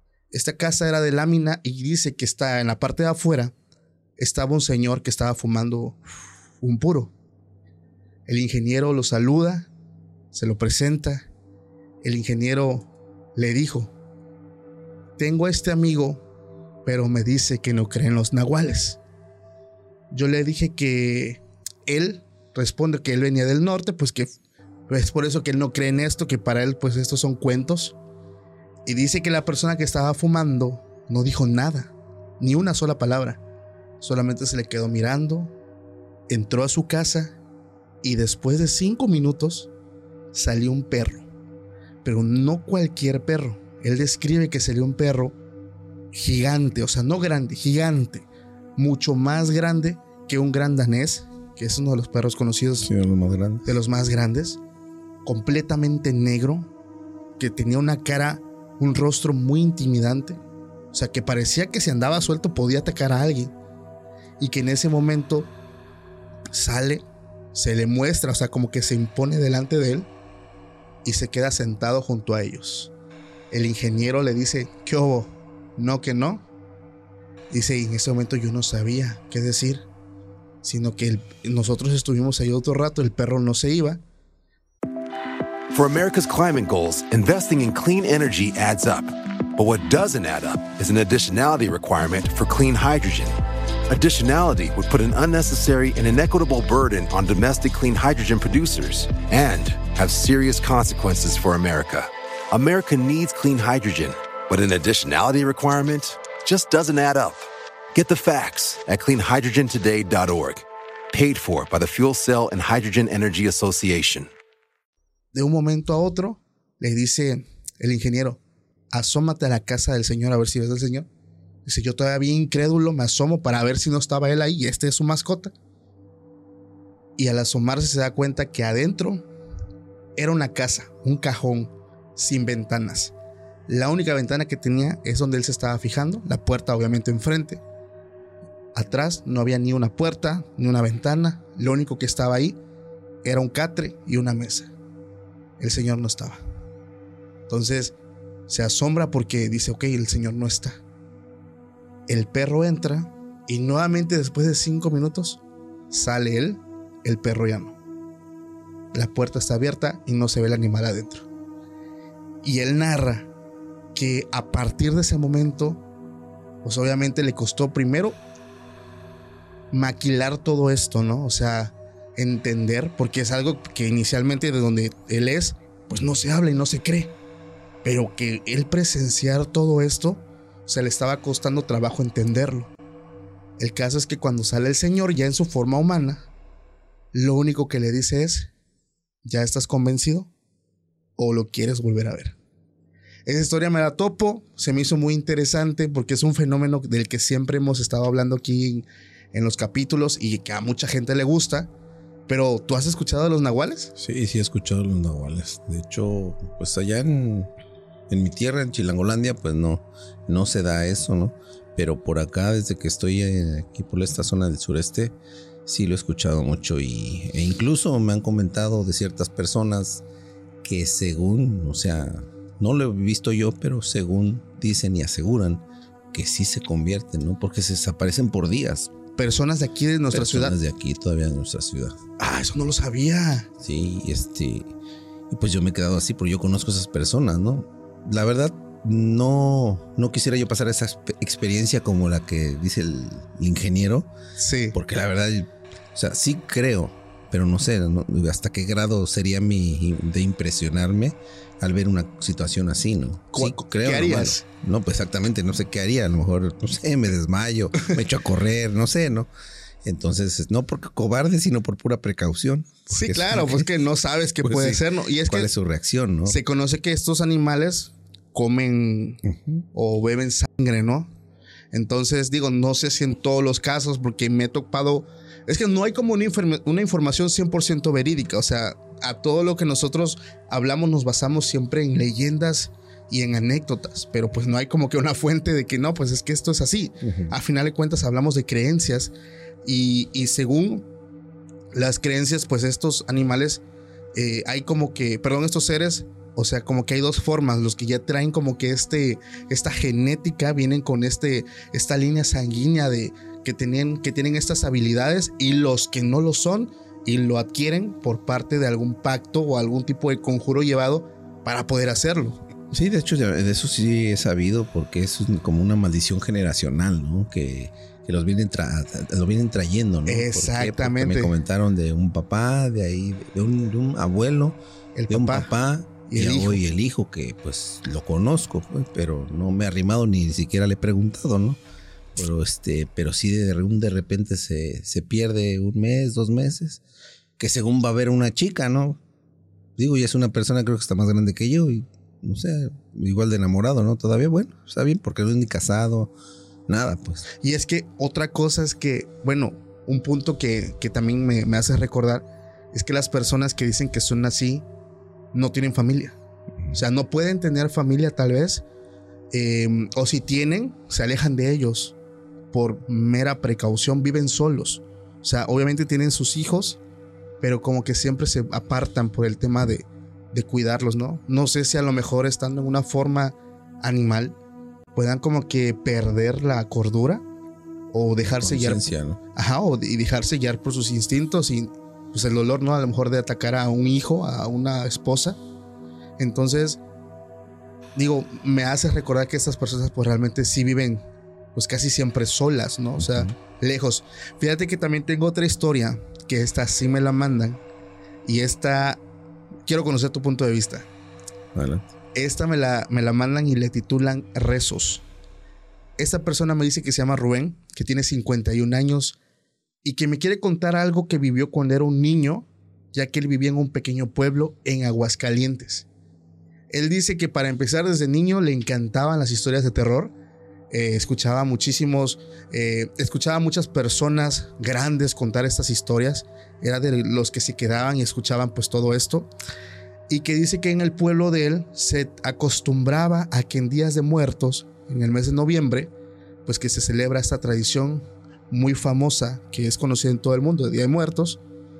Esta casa era de lámina y dice que está en la parte de afuera, estaba un señor que estaba fumando un puro. El ingeniero lo saluda, se lo presenta. El ingeniero le dijo, tengo a este amigo, pero me dice que no cree en los nahuales. Yo le dije que él responde que él venía del norte, pues que es por eso que él no cree en esto, que para él pues estos son cuentos. Y dice que la persona que estaba fumando no dijo nada, ni una sola palabra. Solamente se le quedó mirando, entró a su casa y después de cinco minutos salió un perro. Pero no cualquier perro. Él describe que salió un perro gigante, o sea, no grande, gigante. Mucho más grande que un gran danés, que es uno de los perros conocidos de, los más grandes. de los más grandes. Completamente negro, que tenía una cara, un rostro muy intimidante. O sea, que parecía que si andaba suelto podía atacar a alguien. Y que en ese momento sale, se le muestra, o sea, como que se impone delante de él y se queda sentado junto a ellos. El ingeniero le dice, ¿qué hubo? No, que no. Dice, y en ese momento yo no sabía qué decir, sino que nosotros estuvimos ahí otro rato, el perro no se iba. For America's climate goals, investing in clean energy adds up. But what doesn't add up is an additionality requirement for clean hydrogen. Additionality would put an unnecessary and inequitable burden on domestic clean hydrogen producers and have serious consequences for America. America needs clean hydrogen, but an additionality requirement just doesn't add up. Get the facts at cleanhydrogentoday.org. Paid for by the Fuel Cell and Hydrogen Energy Association. De un momento a otro, le dice el ingeniero, asómate a la casa del señor a ver si ves al señor. Dice, yo todavía incrédulo me asomo para ver si no estaba él ahí y este es su mascota. Y al asomarse se da cuenta que adentro era una casa, un cajón sin ventanas. La única ventana que tenía es donde él se estaba fijando, la puerta obviamente enfrente. Atrás no había ni una puerta, ni una ventana. Lo único que estaba ahí era un catre y una mesa. El señor no estaba. Entonces se asombra porque dice, ok, el señor no está. El perro entra y nuevamente después de cinco minutos sale él, el perro ya no. La puerta está abierta y no se ve el animal adentro. Y él narra que a partir de ese momento, pues obviamente le costó primero maquilar todo esto, ¿no? O sea, entender, porque es algo que inicialmente de donde él es, pues no se habla y no se cree. Pero que él presenciar todo esto, se le estaba costando trabajo entenderlo. El caso es que cuando sale el Señor ya en su forma humana, lo único que le dice es, ¿ya estás convencido? o lo quieres volver a ver. Esa historia me la topo, se me hizo muy interesante porque es un fenómeno del que siempre hemos estado hablando aquí en, en los capítulos y que a mucha gente le gusta. Pero, ¿tú has escuchado de los nahuales? Sí, sí he escuchado de los nahuales. De hecho, pues allá en, en mi tierra, en Chilangolandia, pues no, no se da eso, ¿no? Pero por acá, desde que estoy eh, aquí por esta zona del sureste, sí lo he escuchado mucho y, e incluso me han comentado de ciertas personas que según, o sea, no lo he visto yo, pero según dicen y aseguran que sí se convierten, ¿no? Porque se desaparecen por días. Personas de aquí de nuestra Personas ciudad. de aquí todavía de nuestra ciudad. Ah, eso no lo sabía. Sí, este. Y pues yo me he quedado así porque yo conozco a esas personas, ¿no? La verdad, no, no quisiera yo pasar esa exp- experiencia como la que dice el ingeniero, Sí. porque la verdad, o sea, sí creo, pero no sé ¿no? hasta qué grado sería mi de impresionarme al ver una situación así, ¿no? Sí, ¿Cu- creo. qué harías? No, pues exactamente, no sé qué haría. A lo mejor, no sé, me desmayo, me echo a correr, no sé, ¿no? Entonces, no porque cobarde, sino por pura precaución. Sí, claro, es- pues que no sabes qué Pues puede sí. ser, ¿no? Y es ¿Cuál que es su reacción, no? se conoce que estos animales comen o beben sangre, ¿no? Entonces, digo, no sé si en todos los casos, porque me he topado. Es que no hay como una, una información 100% verídica. O sea, a todo lo que nosotros hablamos nos basamos siempre en leyendas y en anécdotas, pero pues no hay como que una fuente de que no, pues es que esto es así. A final de cuentas hablamos de creencias y, y según las creencias, pues estos animales, eh, hay como que, perdón, estos seres, o sea, como que hay dos formas, los que ya traen como que este, esta genética, vienen con este, esta línea sanguínea de que tienen, que tienen estas habilidades y los que no lo son y lo adquieren por parte de algún pacto o algún tipo de conjuro llevado para poder hacerlo. Sí, de hecho, de eso sí he sabido, porque es como una maldición generacional, ¿no? Que, que los vienen, tra- lo vienen trayendo, ¿no? ¿Por qué? Porque Exactamente. me comentaron de un papá, de ahí, de un, de un abuelo, El de un papá. y y, el hijo. hoy el hijo, que pues lo conozco, pues, pero no me ha arrimado ni siquiera le he preguntado, ¿no? Pero este, pero sí de, de repente se, se pierde un mes, dos meses, que según va a haber una chica, ¿no? Digo, y es una persona creo que está más grande que yo y no sé, igual de enamorado, ¿no? Todavía, bueno, está bien porque no es ni casado, nada, pues. Y es que otra cosa es que, bueno, un punto que, que también me, me hace recordar es que las personas que dicen que son así no tienen familia. O sea, no pueden tener familia tal vez. eh, o si tienen, se alejan de ellos por mera precaución, viven solos. O sea, obviamente tienen sus hijos, pero como que siempre se apartan por el tema de, de cuidarlos, ¿no? No sé si a lo mejor estando en una forma animal puedan como que perder la cordura o dejarse guiar ¿no? Ajá, o y dejarse guiar por sus instintos y pues el dolor, ¿no? A lo mejor de atacar a un hijo, a una esposa. Entonces, digo, me hace recordar que estas personas pues realmente sí viven pues casi siempre solas, ¿no? O sea, lejos. Fíjate que también tengo otra historia, que esta sí me la mandan y esta, quiero conocer tu punto de vista. Adelante. Esta me la, me la mandan y le titulan Rezos. Esta persona me dice que se llama Rubén, que tiene 51 años y que me quiere contar algo que vivió cuando era un niño, ya que él vivía en un pequeño pueblo en Aguascalientes. Él dice que para empezar desde niño le encantaban las historias de terror. Eh, escuchaba muchísimos, eh, escuchaba muchas personas grandes contar estas historias. Era de los que se quedaban y escuchaban pues todo esto y que dice que en el pueblo de él se acostumbraba a que en días de muertos, en el mes de noviembre, pues que se celebra esta tradición muy famosa que es conocida en todo el mundo, de Día de Muertos.